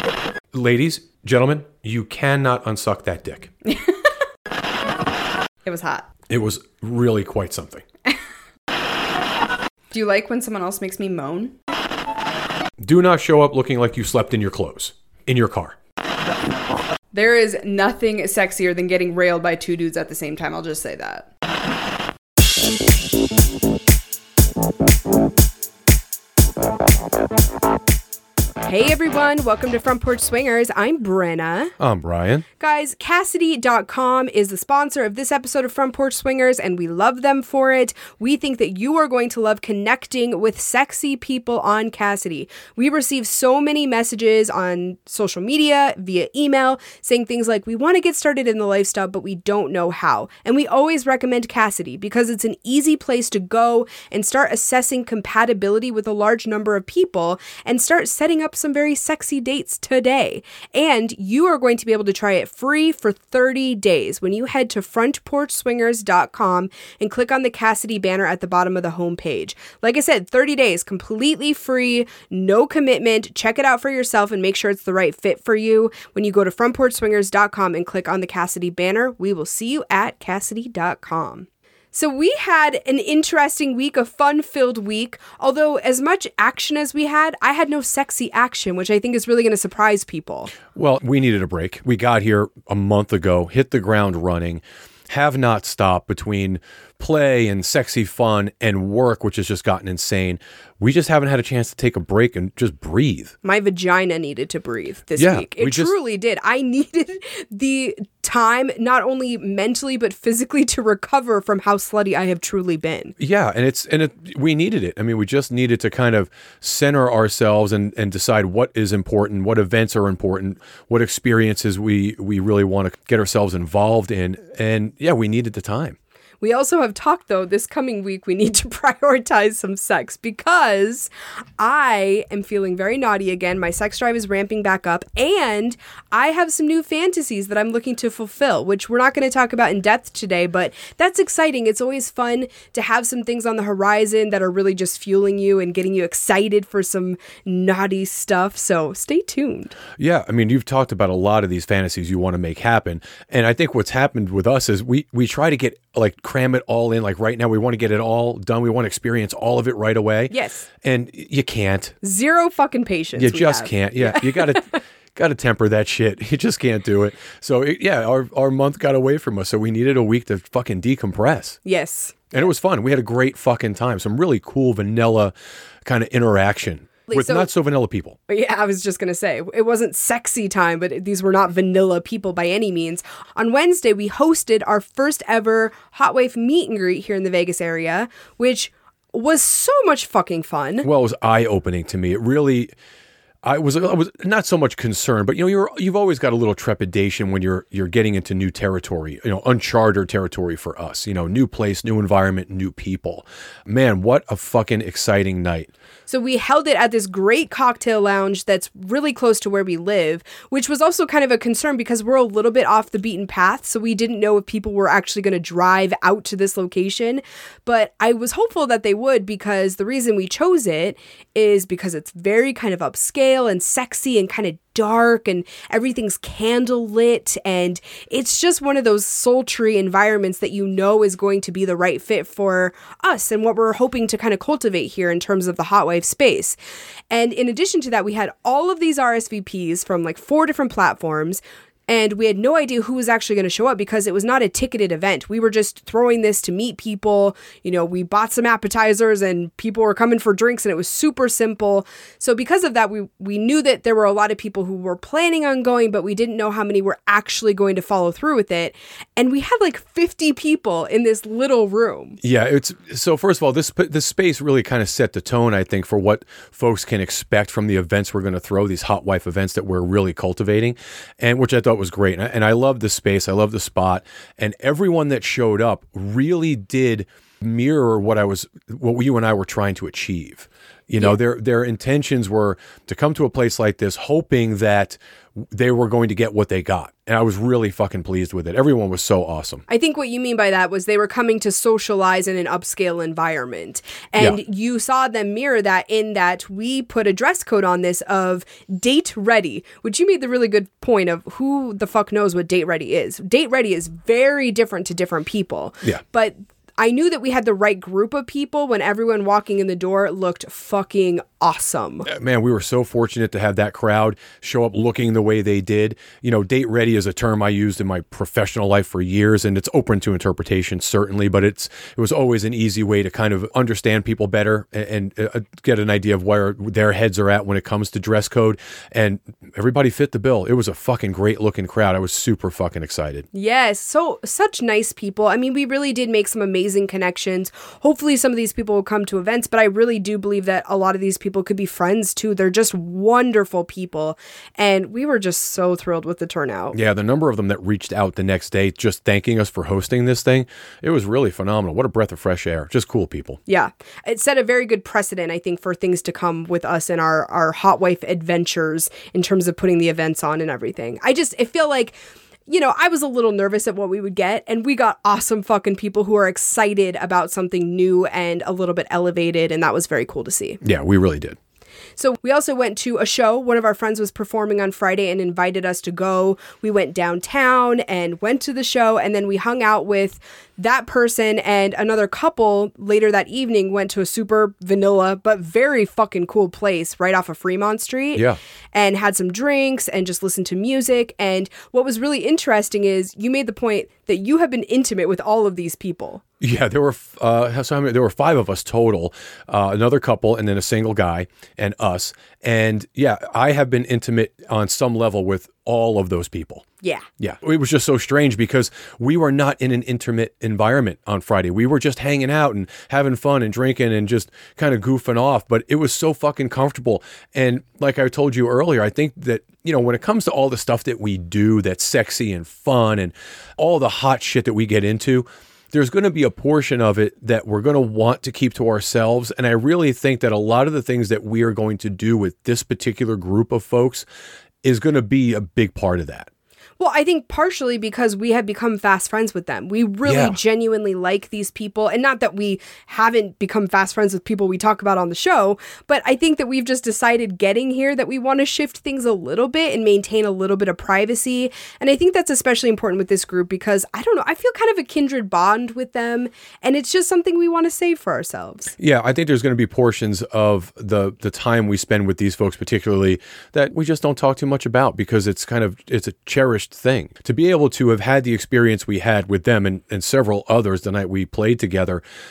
Ladies, gentlemen, you cannot unsuck that dick. It was hot. It was really quite something. Do you like when someone else makes me moan? Do not show up looking like you slept in your clothes in your car. There is nothing sexier than getting railed by two dudes at the same time. I'll just say that. Thank you. Hey everyone, welcome to Front Porch Swingers. I'm Brenna. I'm Brian. Guys, Kasidie.com is the sponsor of this episode of Front Porch Swingers, and we love them for it. We think that you are going to love connecting with sexy people on Kasidie. We receive so many messages on social media, via email, saying things like, We want to get started in the lifestyle, but we don't know how. And we always recommend Kasidie because it's an easy place to go and start assessing compatibility with a large number of people and start setting up some very sexy dates today. And you are going to be able to try it free for 30 days when you head to frontporchswingers.com and click on the Kasidie banner at the bottom of the homepage. Like I said, 30 days completely free, no commitment. Check it out for yourself and make sure it's the right fit for you. When you go to frontporchswingers.com and click on the Kasidie banner, we will see you at kasidie.com. So we had an interesting week, a fun-filled week. Although as much action as we had, I had no sexy action, which I think is really going to surprise people. Well, we needed a break. We got here a month ago, hit the ground running, have not stopped between play and sexy fun and work, which has just gotten insane. We just haven't had a chance to take a break and just breathe. My vagina needed to breathe this Yeah, week. It we just- truly did. I needed the time, not only mentally, but physically to recover from how slutty I have truly been. Yeah, and it's and it we needed it. I mean, we just needed to kind of center ourselves and and decide what is important, what events are important, what experiences we we really want to get ourselves involved in. And yeah, we needed the time. We also have talked, though, this coming week we need to prioritize some sex because I am feeling very naughty again. My sex drive is ramping back up, and I have some new fantasies that I'm looking to fulfill, which we're not going to talk about in depth today, but that's exciting. It's always fun to have some things on the horizon that are really just fueling you and getting you excited for some naughty stuff. So stay tuned. Yeah, I mean, you've talked about a lot of these fantasies you want to make happen, and I think what's happened with us is we we try to get like cram it all in. Like right now, we want to get it all done. We want to experience all of it right away. Yes. and you can't. Zero fucking patience. You just have. can't. Yeah, you got to got to temper that shit. You just can't do it. So it, yeah, our our month got away from us, so we needed a week to fucking decompress. Yes. And it was fun. We had a great fucking time. Some really cool vanilla kind of interaction with So- not so vanilla people. Yeah, I was just gonna say it wasn't sexy time, but these were not vanilla people by any means. On Wednesday, we hosted our first ever Hot Wife meet and greet here in the Vegas area, which was so much fucking fun. Well, it was eye opening to me. It really. I was I was not so much concerned, but you know you're you've always got a little trepidation when you're you're getting into new territory, you know, uncharted territory for us. You know, new place, new environment, new people. Man, what a fucking exciting night. So we held it at this great cocktail lounge that's really close to where we live, which was also kind of a concern because we're a little bit off the beaten path. So we didn't know if people were actually going to drive out to this location. But I was hopeful that they would because the reason we chose it is because it's very kind of upscale and sexy and kind of dark and everything's candle lit and it's just one of those sultry environments that you know is going to be the right fit for us and what we're hoping to kind of cultivate here in terms of the hot wife space. And in addition to that, we had all of these RSVPs from like four different platforms and we had no idea who was actually going to show up because it was not a ticketed event. We were just throwing this to meet people. You know, we bought some appetizers and people were coming for drinks and it was super simple. So because of that, we we knew that there were a lot of people who were planning on going, but we didn't know how many were actually going to follow through with it. And we had like 50 people in this little room. Yeah, it's so. First of all, this this space really kind of set the tone, I think, for what folks can expect from the events we're going to throw. These hot wife events that we're really cultivating, and which I thought was great. And I, and I love the space. I love the spot, and everyone that showed up really did mirror what I was, what you and I were trying to achieve. You know, their their intentions were to come to a place like this hoping that they were going to get what they got. And I was really fucking pleased with it. Everyone was so awesome. I think what you mean by that was they were coming to socialize in an upscale environment. And Yeah. you saw them mirror that in that we put a dress code on this of date ready, which you made the really good point of who the fuck knows what date ready is. Date ready is very different to different people. Yeah. But I knew that we had the right group of people when everyone walking in the door looked fucking awesome. man, we were so fortunate to have that crowd show up looking the way they did. You know, date ready is a term I used in my professional life for years, and it's open to interpretation certainly. But it's it was always an easy way to kind of understand people better and, and uh, get an idea of where their heads are at when it comes to dress code. And everybody fit the bill. It was a fucking great looking crowd. I was super fucking excited. Yes, so such nice people. I mean, we really did make some amazing connections. Hopefully, some of these people will come to events, but I really do believe that a lot of these people could be friends too. They're just wonderful people. And we were just so thrilled with the turnout. Yeah, the number of them that reached out the next day just thanking us for hosting this thing, it was really phenomenal. What a breath of fresh air. Just cool people. Yeah, it set a very good precedent, I think, for things to come with us and our our hot wife adventures in terms of putting the events on and everything. I just I feel like. You know, I was a little nervous at what we would get, and we got awesome fucking people who are excited about something new and a little bit elevated, and that was very cool to see. Yeah, we really did. So we also went to a show. One of our friends was performing on Friday and invited us to go. We went downtown and went to the show, and then we hung out with that person and another couple later that evening went to a super vanilla but very fucking cool place right off of Fremont Street. Yeah. And had some drinks and just listened to music. And what was really interesting is you made the point that you have been intimate with all of these people. Yeah, there were uh, so many, there were five of us total, uh, another couple, and then a single guy, and us. And yeah, I have been intimate on some level with all of those people. Yeah. Yeah, it was just so strange because we were not in an intimate environment on Friday. We were just hanging out and having fun and drinking and just kind of goofing off. But it was so fucking comfortable. And like I told you earlier, I think that you know when it comes to all the stuff that we do that's sexy and fun and all the hot shit that we get into there's going to be a portion of it that we're going to want to keep to ourselves. And I really think that a lot of the things that we are going to do with this particular group of folks is going to be a big part of that. Well, I think partially because we have become fast friends with them. We really Yeah. genuinely like these people. And not that we haven't become fast friends with people we talk about on the show, but I think that we've just decided getting here that we want to shift things a little bit and maintain a little bit of privacy. And I think that's especially important with this group because I don't know, I feel kind of a kindred bond with them. And it's just something we want to save for ourselves. Yeah, I think there's going to be portions of the the time we spend with these folks, particularly that we just don't talk too much about because it's kind of it's a cherished thing. To be able to have had the experience we had with them and, and several others the night we played together,